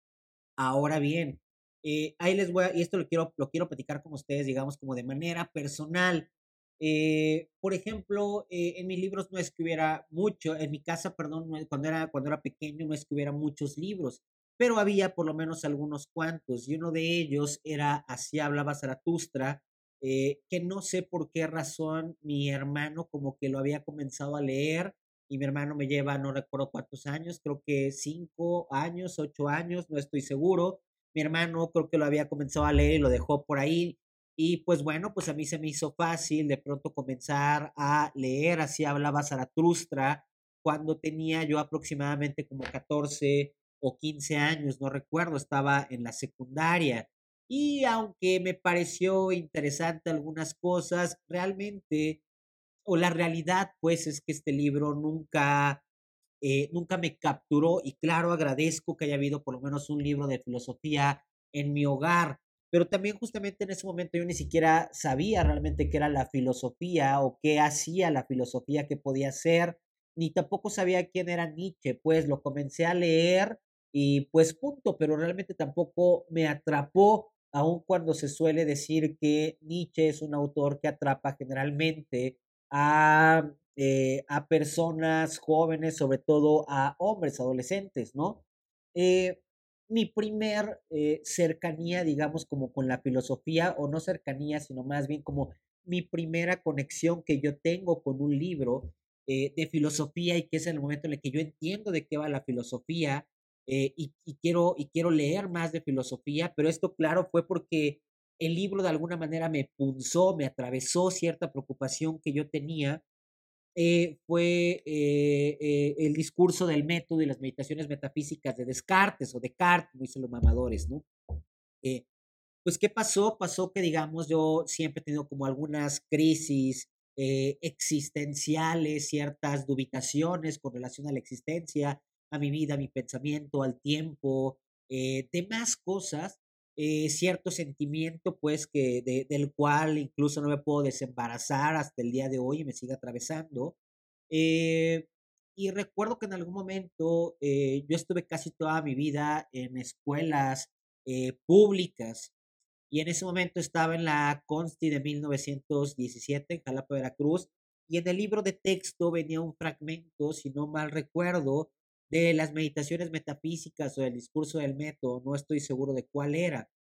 Ahora bien, eh, ahí les voy a, y esto lo quiero, lo quiero platicar con ustedes, digamos, como de manera personal. Eh, por ejemplo, eh, en mis libros no es que hubiera mucho, en mi casa, perdón, cuando era, cuando era pequeño no es que hubiera muchos libros, pero había por lo menos algunos cuantos, y uno de ellos era Así hablaba Zaratustra, que no sé por qué razón mi hermano como que lo había comenzado a leer, y mi hermano me lleva, no recuerdo cuántos años, creo que cinco años, ocho años, no estoy seguro, mi hermano creo que lo había comenzado a leer y lo dejó por ahí. Y pues bueno, pues a mí se me hizo fácil de pronto comenzar a leer, así hablaba Zaratustra, cuando tenía yo aproximadamente como 14 o 15 años, no recuerdo, estaba en la secundaria. Y aunque me pareció interesante algunas cosas, realmente, o la realidad pues es que este libro nunca eh, nunca me capturó y claro, agradezco que haya habido por lo menos un libro de filosofía en mi hogar, pero también justamente en ese momento yo ni siquiera sabía realmente qué era la filosofía o qué hacía la filosofía, qué podía ser. ni tampoco sabía quién era Nietzsche, pues lo comencé a leer y pues punto, pero realmente tampoco me atrapó, aun cuando se suele decir que Nietzsche es un autor que atrapa generalmente a, eh, a personas jóvenes, sobre todo a hombres, adolescentes, ¿no? Eh, mi primer eh, cercanía, digamos, como con la filosofía, o no cercanía, sino más bien como mi primera conexión que yo tengo con un libro de filosofía y que es el momento en el que yo entiendo de qué va la filosofía eh, y, quiero, y quiero leer más de filosofía, pero esto, claro, fue porque el libro de alguna manera me punzó, me atravesó cierta preocupación que yo tenía. Eh, fue eh, el discurso del método y las meditaciones metafísicas de Descartes o Descartes, como dicen los mamadores, ¿no? pues, ¿qué pasó? Pasó que, digamos, yo siempre he tenido como algunas crisis existenciales, ciertas dubitaciones con relación a la existencia, a mi vida, a mi pensamiento, al tiempo, eh, demás cosas, eh, cierto sentimiento, pues, que del cual incluso no me puedo desembarazar hasta el día de hoy y me sigue atravesando. Eh, y recuerdo que en algún momento eh, yo estuve casi toda mi vida en escuelas públicas y en ese momento estaba en la Consti de 1917 en Jalapa, Veracruz, y en el libro de texto venía un fragmento, si no mal recuerdo, de las meditaciones metafísicas o del discurso del método, no estoy seguro de cuál era.